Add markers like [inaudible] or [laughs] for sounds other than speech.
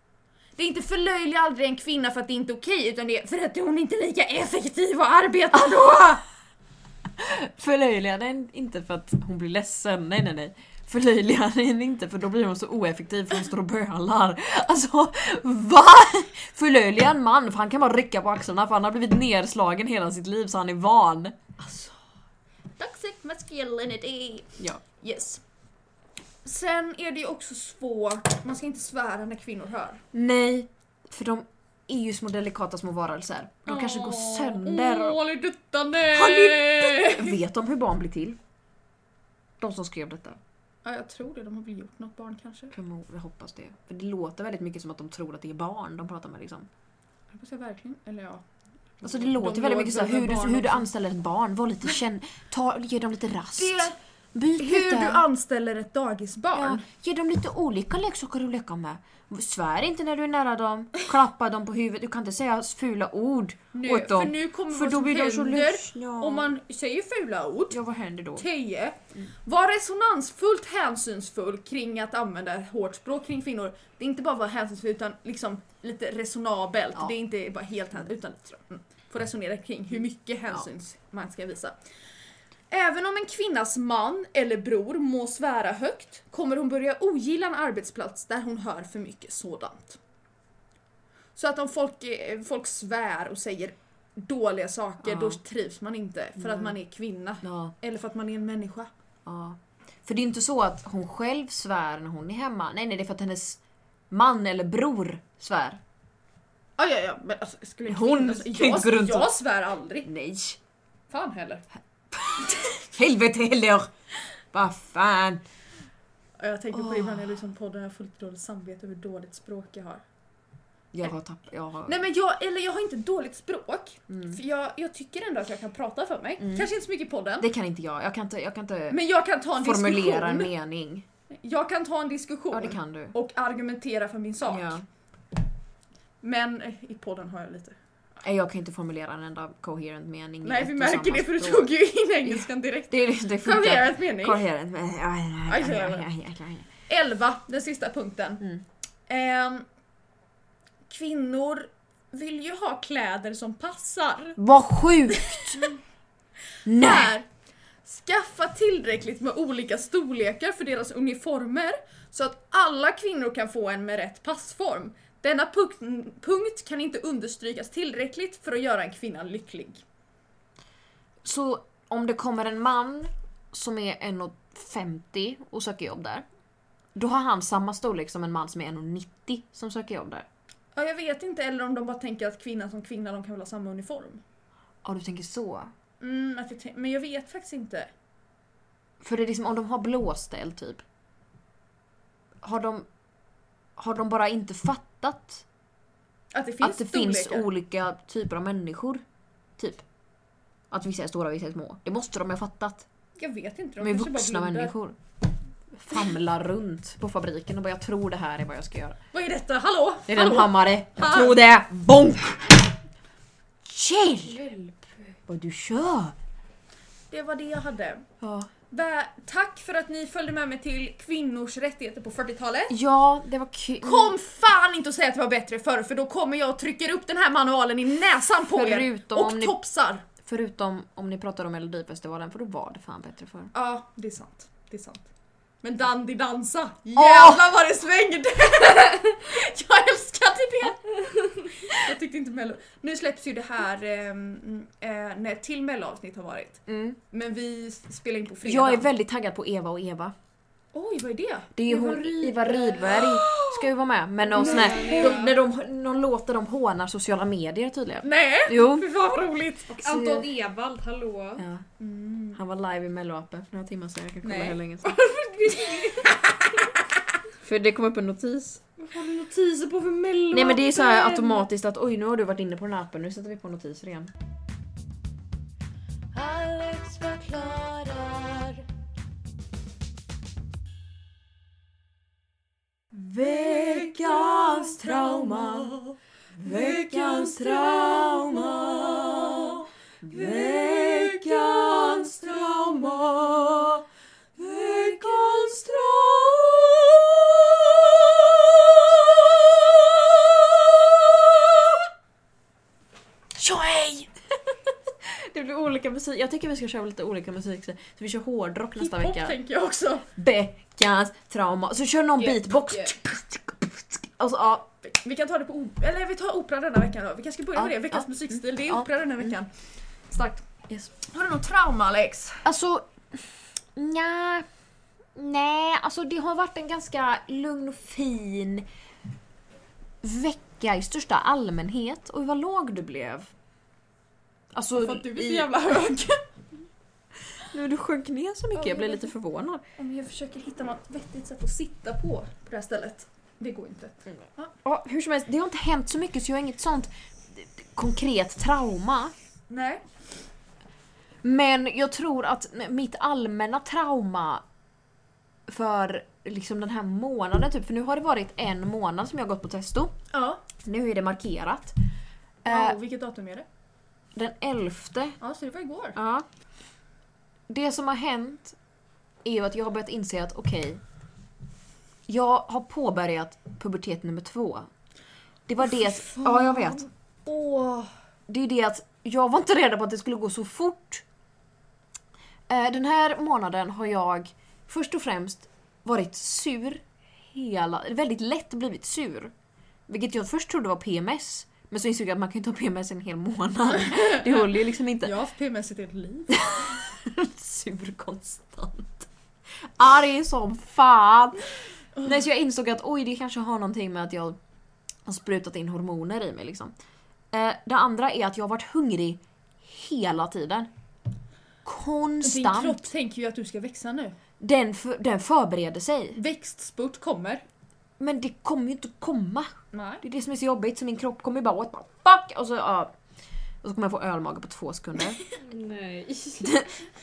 Det är inte förlöjliga aldrig en kvinna för att det inte är okej utan det är för att hon inte är lika effektiv och arbetar [laughs] då! förlöjliga den inte för att hon blir ledsen, nej nej nej. Förlöjliga [laughs] den inte för då blir hon så oeffektiv för hon står och bölar. Alltså, VA? Förlöjliga en man för han kan bara rycka på axlarna för han har blivit nedslagen hela sitt liv så han är van. Toxic masculinity. Alltså. Ja. Yes. Sen är det ju också svårt, man ska inte svära när kvinnor hör. Nej, för de är ju små delikata små varelser. De kanske går sönder. Åh, lilliduttande! Vet de hur barn blir till? De som skrev detta. Ja, jag tror det. De har väl gjort något barn kanske. Förmo- Jag hoppas det. För det låter väldigt mycket som att de tror att det är barn de pratar med liksom. Jag hoppas jag verkligen, eller ja. Alltså det låter De väldigt låter mycket så här, barn hur, du, hur du också. anställer ett barn, var lite känn... Ta, ge dem lite rast. Byt Hur lite. du anställer ett ja, dagisbarn. ge dem lite olika leksaker att leka med. Svär inte när du är nära dem. Klappa dem på huvudet. Du kan inte säga fula ord Nu, åt för dem. nu kommer För vad då som blir de så händer ledsna. om man säger fula ord. Ja, vad händer då? 10. Var resonansfullt hänsynsfull kring att använda hårt språk kring kvinnor. Det är inte bara vara hänsynsfull utan liksom lite resonabelt. Ja. Det är inte bara helt hänsynsfullt utan mm, få resonera kring hur mycket hänsyns man ska visa. Även om en kvinnas man eller bror må svära högt kommer hon börja ogilla en arbetsplats där hon hör för mycket sådant. Så att om folk, eh, folk svär och säger dåliga saker Ja. då trivs man inte för att man är kvinna. Ja. Eller för att man är en människa. Ja. För det är inte så att hon själv svär när hon är hemma. Nej, nej, det är för att hennes man eller bror svär. Ja, ja, ja. Men alltså, skulle en Hon kvinna- alltså, kan gå jag, runt och- jag svär aldrig. Nej! Fan heller. Helvete heller! Vad fan! Ja, Jag tänker på ibland när jag liksom poddar jag får lite dåligt samvete över hur dåligt språk jag har. Jag har tappat... Jag har... Nej men jag, eller jag har inte dåligt språk. För jag, jag tycker ändå att jag kan prata för mig. Kanske inte så mycket i podden. Det kan inte jag. Jag kan inte, jag kan inte Men jag kan ta en formulera en diskussion. mening. Jag kan ta en diskussion. Ja, det kan du. Och argumentera för min sak. Ja. Men eh, i podden har jag lite. Nej, Jag kan inte formulera en enda coherent mening. i Nej ett vi och märker samma det för du språk. tog ju in engelskan direkt. Det, det, det funkar. Coherent. Coherent mening. Coherent. men- aj, aj, aj, aj, aj, aj. 11, den sista punkten. Mm. Ehm, kvinnor vill ju ha kläder som passar. Vad sjukt! Nej! Här, skaffa tillräckligt med olika storlekar för deras uniformer så att alla kvinnor kan få en med rätt passform. Denna punkt, punkt kan inte understrykas tillräckligt för att göra en kvinna lycklig. Så om det kommer en man som är 1,50 och söker jobb där. Då har han samma storlek som en man som är 1,90 som söker jobb där. Ja, jag vet inte, eller om de bara tänker att kvinna som kvinna, de kan väl ha samma uniform. Ja, du tänker så. Mm, att jag tän- men jag vet faktiskt inte. För det är liksom om de har blåställ typ. Har de, har de bara inte fattat Att det finns att det finns storlekar. olika typer av människor. Typ. Att vissa är stora, vissa är små. Det måste de ju ha fattat. Jag vet inte, de De är kanske bara vuxna blundar. människor. Famlar runt på fabriken och bara jag tror det här är vad jag ska göra. Vad är detta? Hallå? Det är Hallå? den hammare. Jag Ah. tror det. Bonk! Chill! Vad du kör! Det var det jag hade. Ja. Vä- Tack för att ni följde med mig till kvinnors rättigheter på 40-talet. ja, det var kul. Kom fan inte och säg att det var bättre förr för då kommer jag och trycker upp den här manualen i näsan på Förutom er och om ni- topsar. Förutom om ni pratar om Melodifestivalen för då var det fan bättre förr. Ja, det är sant. Det är sant. Men Dandy dansa! Åh! Jävlar vad det svängde! [laughs] jag älskade det! Jag tyckte inte Mello. Nu släpps ju det här eh, mm, eh, när ett till Mello-avsnitt har varit. Mm. Men vi spelar in på fredag. Jag är väldigt taggad på Eva och Eva. Oj, vad är det? Det är ju hon, Iva Rydberg ska ju vara med. Men någon sån här, de, när de, någon låter de hånar sociala medier tydligen. Nej! Jo. Fy fan vad roligt! Anton Ewald, hallå. Ja. Mm. Han var live i melloappen för några timmar sedan, jag kan kolla Nej. hur [laughs] länge sedan. för det kom upp en notis. Vad har du notiser på för mello? Nej men det är så här automatiskt att oj nu har du varit inne på den här appen, nu sätter vi på notiser igen. Alex förklarar. Veckans trauma, veckans trauma, veckans trauma, veckans trauma. Tjohej! [laughs] Det blir olika musik. Jag tycker vi ska köra lite olika musik. Så så vi kör hårdrock nästa Hiphop typ. vecka. tänker jag också. Veckans trauma. Så kör någon Yeah, beatbox. yeah. Och så, ja, Vi kan ta det på o- eller vi tar opera denna veckan då. Vi kanske börjar Ja, med det. Veckans ja, Mm. musikstil, det är ja, opera denna veckan. Starkt. Yes. Har du något trauma Alex? Alltså, nja. Nej, alltså det har varit en ganska lugn och fin vecka i största allmänhet. Oj vad låg du blev. Alltså, För att du är så i- jävla [laughs] hög. nu, du sjönk ner så mycket, Ja, jag blev jag lite vet. förvånad. Om jag försöker hitta något vettigt sätt att sitta på, på det här stället. Det går inte. Ja, hur som helst, det har inte hänt så mycket så jag har inget sånt konkret trauma. Nej. Men jag tror att mitt allmänna trauma för liksom den här månaden, typ, för nu har det varit en månad som jag har gått på testo. Ja. Nu är det markerat. Eh, Wow, vilket datum är det? den 11. Ja, så det var igår. Ja. Det som har hänt är ju att jag har börjat inse att okej, jag har påbörjat pubertet nummer två. Det var det att, ja jag vet. Åh. Det är det att jag var inte redo på att det skulle gå så fort. Eh, Den här månaden har jag först och främst varit sur hela, väldigt lätt blivit sur. Vilket jag först trodde var PMS. Men så insåg jag att man kan ju inte ha PMS en hel månad. Det håller ju liksom inte. Jag har haft PMS i ett helt liv. Sur konstant. Arg som fan. Nej, så jag insåg att oj, det kanske har någonting med att jag har sprutat in hormoner i mig liksom. Eh, det andra är att jag har varit hungrig hela tiden. Din Konstant. kropp tänker ju att du ska växa nu. Den, för, den förbereder sig. Växtspurt kommer. Men det kommer ju inte komma. Nej. Det är det som är så jobbigt, så min kropp kommer ju bara what the fuck! Och så, ja. och så kommer jag få ölmage på två sekunder. Nej.